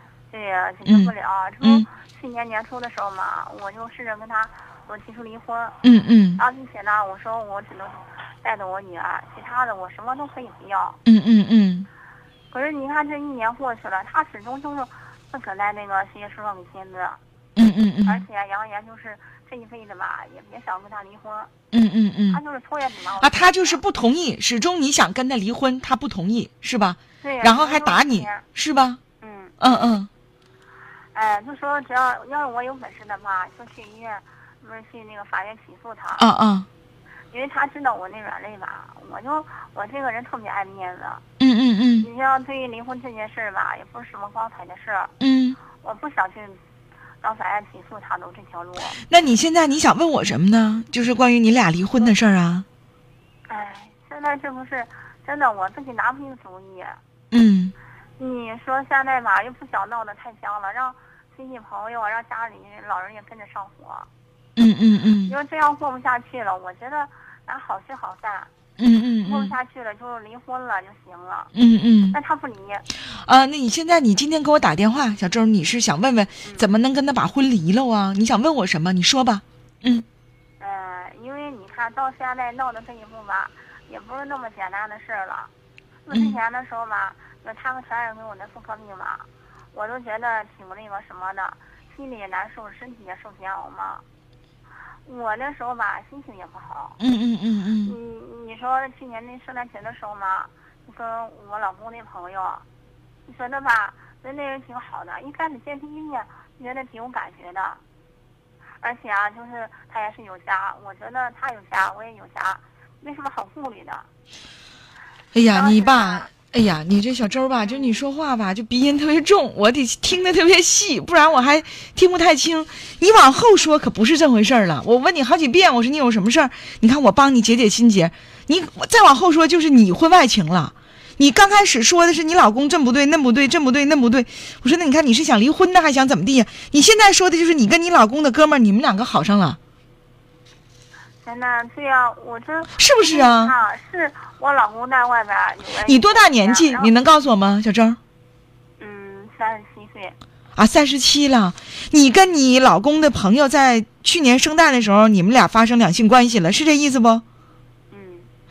对呀，解决不了。这嗯不去年年初的时候嘛，我就试着跟他我提出离婚，嗯嗯然后并且呢，我说我只能带着我女儿，其他的我什么都可以不要。嗯嗯嗯可是你看这一年过去了，他始终就是不肯在那个协议书上给签字，嗯嗯嗯而且扬言就是这一辈子吧也别想跟他离婚。嗯嗯嗯他。就是拖延你嘛。我啊，他就是不同意，始终你想跟他离婚，他不同意，是吧？对呀、然后还打你，是吧？嗯，嗯嗯哎，就说只要要是我有本事的话，就去医院，不是去那个法院起诉他，啊啊，因为他知道我那软肋吧。我就我这个人特别爱面子，嗯嗯嗯你像对于离婚这件事儿吧，也不是什么光彩的事儿，嗯。我不想去到法院起诉他走这条路。那你现在你想问我什么呢？就是关于你俩离婚的事儿啊。哎，现在这不是真的，我自己拿不定主意。嗯你说现在吧，又不想闹得太僵了，让亲戚朋友啊，让家里老人也跟着上火。嗯嗯嗯你说这样过不下去了，我觉得咱好聚好散，嗯过不嗯下去了就离婚了就行了。嗯嗯但他不离，啊，那你现在你今天给我打电话，小周，你是想问问怎么能跟他把婚离了啊？你想问我什么？你说吧。呃，因为你看到现在闹到这一步吧，也不是那么简单的事儿了。那之前的时候吧，有他们传染给我的妇科病嘛，我都觉得挺那个什么的，心里也难受，身体也受煎熬嘛。我那时候吧，心情也不好。嗯嗯嗯你你说去年那圣诞节的时候嘛，就跟我老公那朋友，就觉得吧，人那人挺好的，一开始见第一面就觉得挺有感觉的，而且啊，就是他也是有家，我觉得他有家，我也有家，没什么好顾虑的。嗯。哎呀，当你时吧吧。哎呀，你这小周吧，就你说话吧，就鼻音特别重，我得听得特别细，不然我还听不太清。你往后说可不是这回事儿了。我问你好几遍，我说你有什么事儿？你看我帮你解解心结。你我再往后说就是你婚外情了。你刚开始说的是你老公这不对那不对这不对那不对，我说那你看你是想离婚呢，还想怎么地呀？你现在说的就是你跟你老公的哥们儿，你们两个好上了，真的，对呀、我这是不是啊？啊，是我老公在外边儿有个你多大年纪？啊然后你能告诉我吗，小周？嗯，三十七岁。啊，三十七了。你跟你老公的朋友在去年圣诞的时候，你们俩发生两性关系了，是这意思不？嗯，